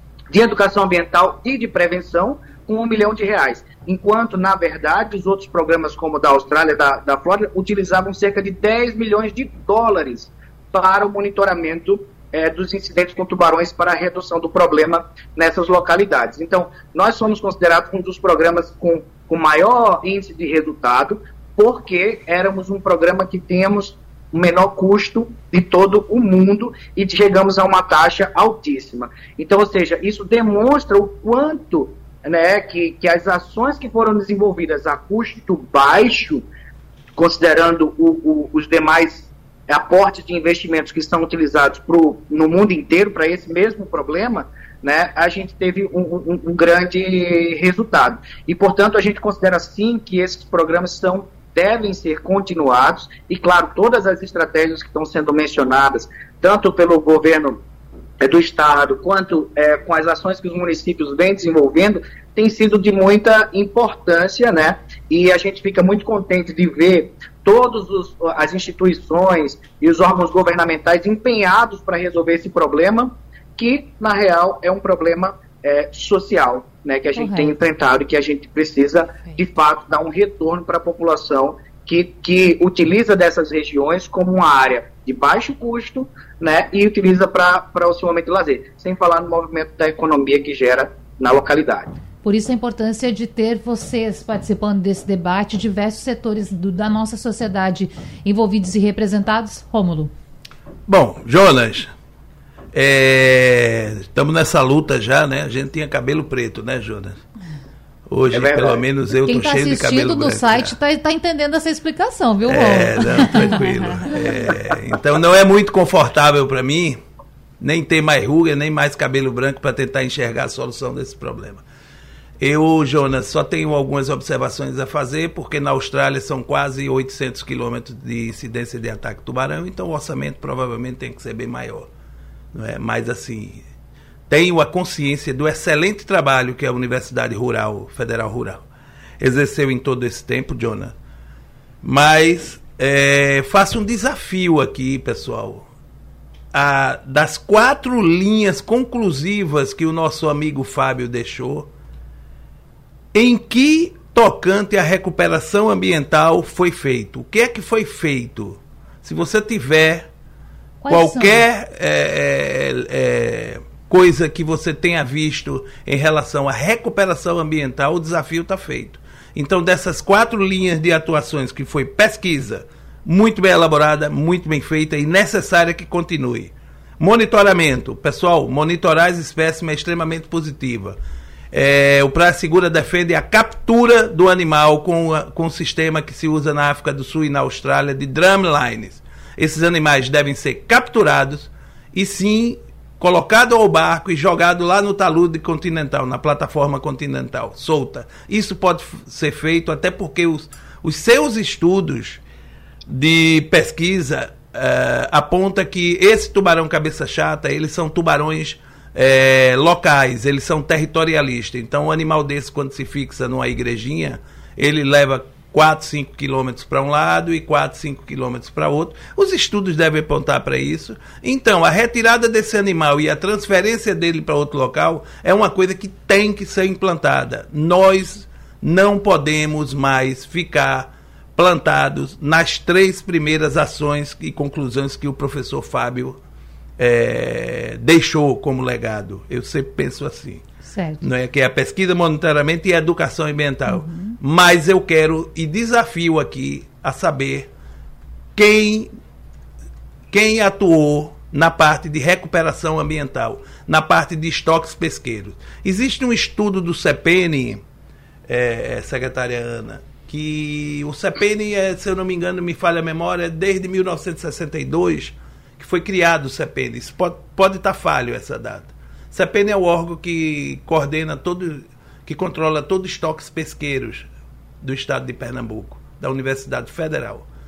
de educação ambiental e de prevenção, com um milhão de reais. Enquanto, na verdade, os outros programas, como da Austrália, da, da Flórida, utilizavam cerca de 10 milhões de dólares para o monitoramento é, dos incidentes com tubarões para a redução do problema nessas localidades. Então, nós somos considerados um dos programas com, com maior índice de resultado, porque éramos um programa que temos o menor custo de todo o mundo e chegamos a uma taxa altíssima. Então, ou seja, isso demonstra o quanto né, que, que as ações que foram desenvolvidas a custo baixo, considerando o, o, os demais aportes de investimentos que estão utilizados pro, no mundo inteiro para esse mesmo problema, né, a gente teve um, um, um, grande resultado. E, portanto, a gente considera sim que esses programas são devem ser continuados e, claro, todas as estratégias que estão sendo mencionadas, tanto pelo governo é, do Estado, quanto é, com as ações que os municípios vêm desenvolvendo, tem sido de muita importância, né? E a gente fica muito contente de ver todas as instituições e os órgãos governamentais empenhados para resolver esse problema, que, na real, é um problema é, social né, que a gente tem enfrentado e que a gente precisa, de fato, dar um retorno para a população que, que utiliza dessas regiões como uma área de baixo custo né, e utiliza para o seu momento de lazer, sem falar no movimento da economia que gera na localidade. Por isso a importância de ter vocês participando desse debate, diversos setores do, da nossa sociedade envolvidos e representados. Rômulo. Bom, Jonas, estamos é, nessa luta já, né? A gente tinha cabelo preto, né, Jonas? Hoje, é pelo menos, eu estou tá cheio de cabelo assistindo do site está tá entendendo essa explicação, viu, É, não, tranquilo. É, então, não é muito confortável para mim nem ter mais ruga, nem mais cabelo branco para tentar enxergar a solução desse problema. Eu, Jonas, só tenho algumas observações a fazer, porque na Austrália são quase 800 quilômetros de incidência de ataque tubarão, então o orçamento provavelmente tem que ser bem maior. Não é? Mas, assim, tenho a consciência do excelente trabalho que a Universidade Rural, Federal Rural, exerceu em todo esse tempo, Jonah. Mas é, faço um desafio aqui, pessoal. A, das quatro linhas conclusivas que o nosso amigo Fábio deixou, em que tocante à recuperação ambiental foi feito? O que é que foi feito? Se você tiver Quais qualquer é, é, é coisa que você tenha visto em relação à recuperação ambiental, o desafio está feito. Então, dessas quatro linhas de atuações, que foi pesquisa, muito bem elaborada, muito bem feita e necessária que continue. Monitoramento. Pessoal, monitorar as espécimes é extremamente positiva. É, o Praia Segura defende a captura do animal com, a, com o sistema que se usa na África do Sul e na Austrália de drumlines. Esses animais devem ser capturados e sim colocado ao barco e jogado lá no talude continental, na plataforma continental, solta. Isso pode ser feito até porque os, os seus estudos de pesquisa uh, aponta que esse tubarão cabeça chata, eles são tubarões uh, locais, eles são territorialistas. Então, um animal desse, quando se fixa numa igrejinha, ele leva 4, 5 quilômetros para um lado e 4, 5 quilômetros para outro. Os estudos devem apontar para isso. Então, a retirada desse animal e a transferência dele para outro local é uma coisa que tem que ser implantada. Nós não podemos mais ficar plantados nas três primeiras ações e conclusões que o professor Fábio é, deixou como legado. Eu sempre penso assim. Certo. Não é que é a pesquisa, monitoramento e a educação ambiental. Uhum. Mas eu quero e desafio aqui a saber quem quem atuou na parte de recuperação ambiental, na parte de estoques pesqueiros. Existe um estudo do CEPEN, é, secretária Ana, que o CEPEN, é, se eu não me engano, me falha a memória, desde 1962 que foi criado o CEPEN. Isso pode, pode estar falho essa data. CEPEN é o órgão que coordena todo, que controla todos os estoques pesqueiros do estado de Pernambuco, da Universidade Federal.